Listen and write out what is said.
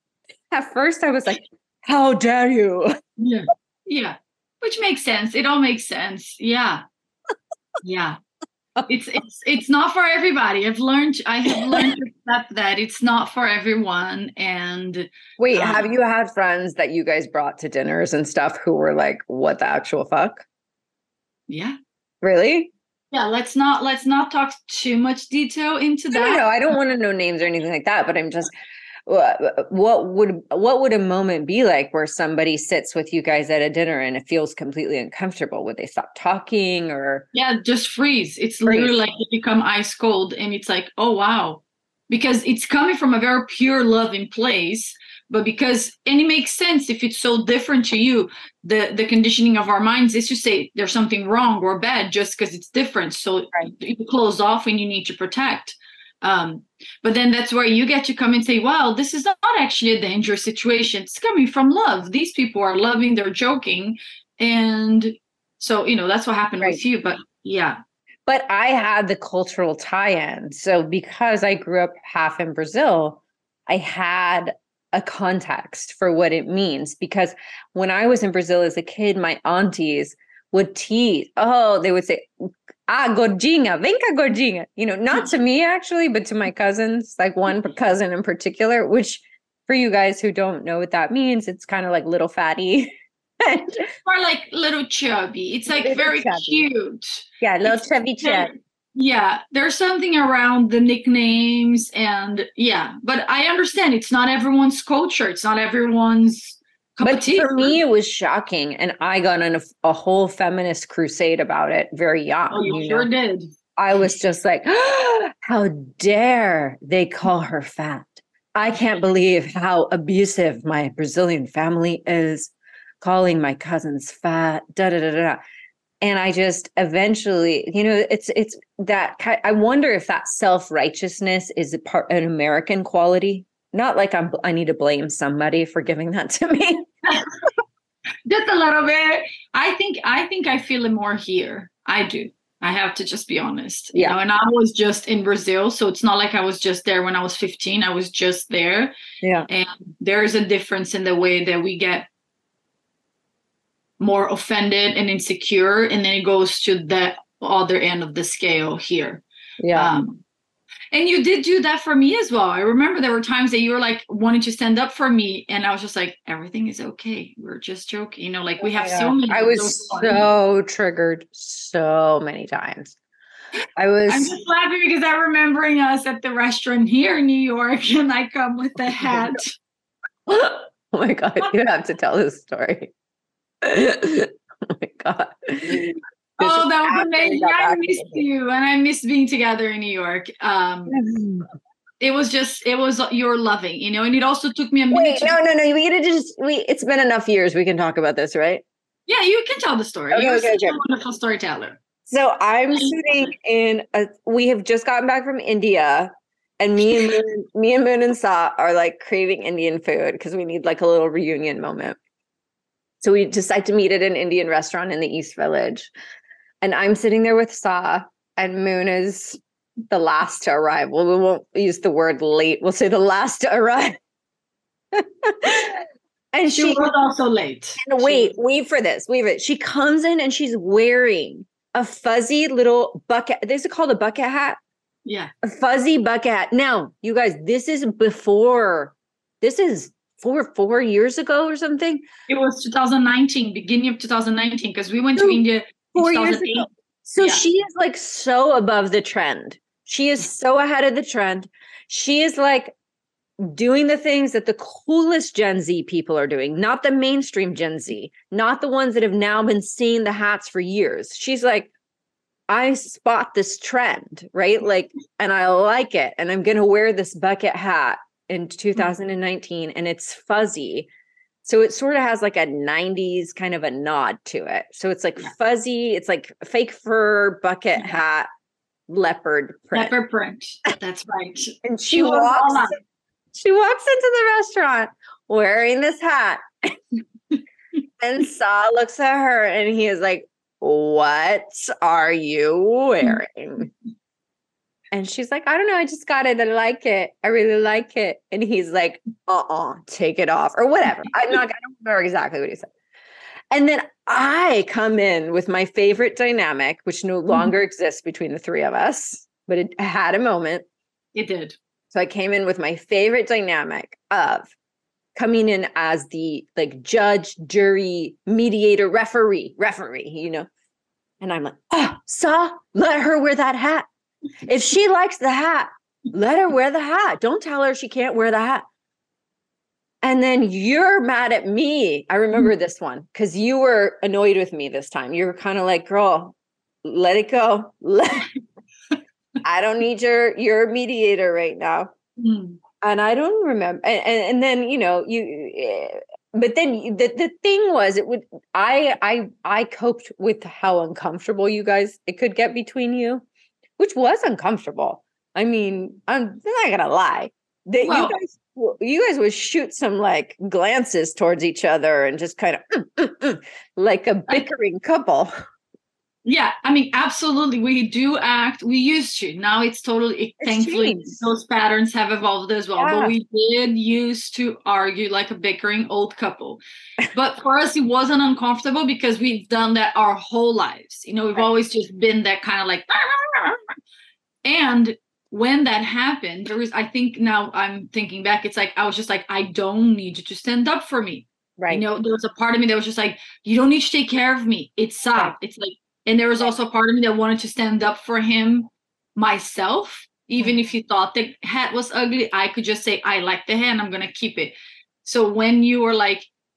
at first I was like, how dare you? yeah yeah which makes sense it all makes sense yeah yeah it's it's it's not for everybody i've learned i have learned to accept that it's not for everyone and Wait, Um, have you had friends that you guys brought to dinners and stuff who were like, what the actual fuck? yeah Really? yeah let's not let's not talk too much detail into No, that no, no, I don't want to know names or anything like that, but I'm just what would what would a moment be like where somebody sits with you guys at a dinner and it feels completely uncomfortable? Would they stop talking or yeah just freeze it's Freeze. literally like you become ice cold and it's like oh wow because it's coming from a very pure loving place but because and it makes sense if it's so different to you the the conditioning of our minds is to say there's something wrong or bad just because it's different so Right. you close off and you need to protect um but then that's where you get to come and say wow this is not actually a dangerous situation it's coming from love these people are loving they're joking and so you know that's what happened Right. with you but yeah but I had the cultural tie-in. So because I grew up half in Brazil, I had a context for what it means because when I was in Brazil as a kid, my aunties would tease, oh, they would say, ah, gordinha, cá, gordinha. You know, not to me actually, but to my cousins, like one cousin in particular, which for you guys who don't know what that means, it's kind of like little fatty. More like little chubby it's like Little very chubby. cute yeah, little It's chubby chub. very- yeah there's something around the nicknames and yeah but i understand it's not everyone's culture it's not everyone's But tea. for me, it was shocking, and I got on a, a whole feminist crusade about it very young. oh, you you sure know? did I was just like, "How dare they call her fat?" I can't believe how abusive my Brazilian family is, calling my cousins fat. Da da da da. da. And I just eventually, you know, it's it's that. I wonder if that self righteousness is a part an American quality. Not like I'm. I need to blame somebody for giving that to me. just a little bit i think i think i feel it more here i do i have to just be honest you Yeah. know and i was just in brazil so it's not like i was just there when i was 15 i was just there Yeah. and there is a difference in the way that we get more offended and insecure and then it goes to the other end of the scale here Yeah. um, and you did do that for me as well i remember there were times that you were like wanting to stand up for me and i was just like everything is okay we're just joking you know like we oh have so many I was so triggered so many times. I was I'm just laughing because I'm remembering us at the restaurant here in New York, and I come with the hat. oh my god, you have to tell this story. oh my god. Mm. Oh, that was amazing! I missed you, and I missed being together in New York. Um, it was just, it was your loving, you know, and it also took me a minute. Wait, to, no, no, no. We gotta just we it's been enough years. We can talk about this, right? Yeah, you can tell the story. Okay, You're okay, such okay. a wonderful storyteller. So I'm sitting in a we have just gotten back from India and me and Moun, me and Moun and Sa are like craving Indian food because we need like a little reunion moment. So we decide to meet at an Indian restaurant in the East Village. And I'm sitting there with Saw, and Moun is the last to arrive. Well, we won't use the word late. We'll say the last to arrive. and She she was also late. and wait, wait for this. Wait for it. She comes in and she's wearing a fuzzy little bucket. This is called a bucket hat. Yeah. A fuzzy bucket hat. Now, you guys, this is before. This is four four years ago or something. It was 2019, beginning of 2019, because we went to India. Four years ago. So Yeah. she is like so above the trend. She is so ahead of the trend. She is like doing the things that the coolest Gen Z people are doing, not the mainstream Gen Z, not the ones that have now been seeing the hats for years. She's like, I spot this trend, right? Like, and I like it. And I'm going to wear this bucket hat in 2019 and it's fuzzy. So it sort of has like a 90s kind of a nod to it. So it's like Yeah. fuzzy, it's like fake fur bucket Yeah. hat, leopard print. Leopard print. That's right. And she She walks she walks into the restaurant wearing this hat. and Saw looks at her and he is like, What are you wearing? And she's like, I don't know. I just got it. I like it. I really like it. And he's like, uh uh take it off or whatever. I'm not, I don't remember exactly what he said. And then I come in with my favorite dynamic, which no longer exists between the three of us, but it had a moment. It did. So I came in with my favorite dynamic of coming in as the like judge, jury, mediator, referee, referee, you know. And I'm like, oh, saw, let her wear that hat. If she likes the hat, let her wear the hat. Don't tell her she can't wear the hat. And then you're mad at me. I remember this one because you were annoyed with me this time. You were kind of like, girl, let it go. Let- I don't need your your mediator right now Mm. and I don't remember. And, and, and then you know you, eh, but then the the thing was it would I I I coped with how uncomfortable you guys it could get between you, which was uncomfortable. I mean, I'm not gonna lie that Well- you guys you guys would shoot some like glances towards each other and just kind of "Mm, mm, mm," like a bickering couple. Yeah, I mean, absolutely. We do act. We used to. Now it's totally. It, It's thankfully, changed. those patterns have evolved as well. Yeah. But we did used to argue like a bickering old couple. But for us, it wasn't uncomfortable because we've done that our whole lives. You know, we've Right. always just been that kind of like. And when that happened, there was. I think now I'm thinking back. It's like I was just like, I don't need you to stand up for me. Right. You know, there was a part of me that was just like, you don't need to take care of me. It's sad. Right. It's like, and there was also a part of me that wanted to stand up for him myself. Even if he thought the hat was ugly, I could just say, I like the hat and I'm gonna keep it. So when you were like,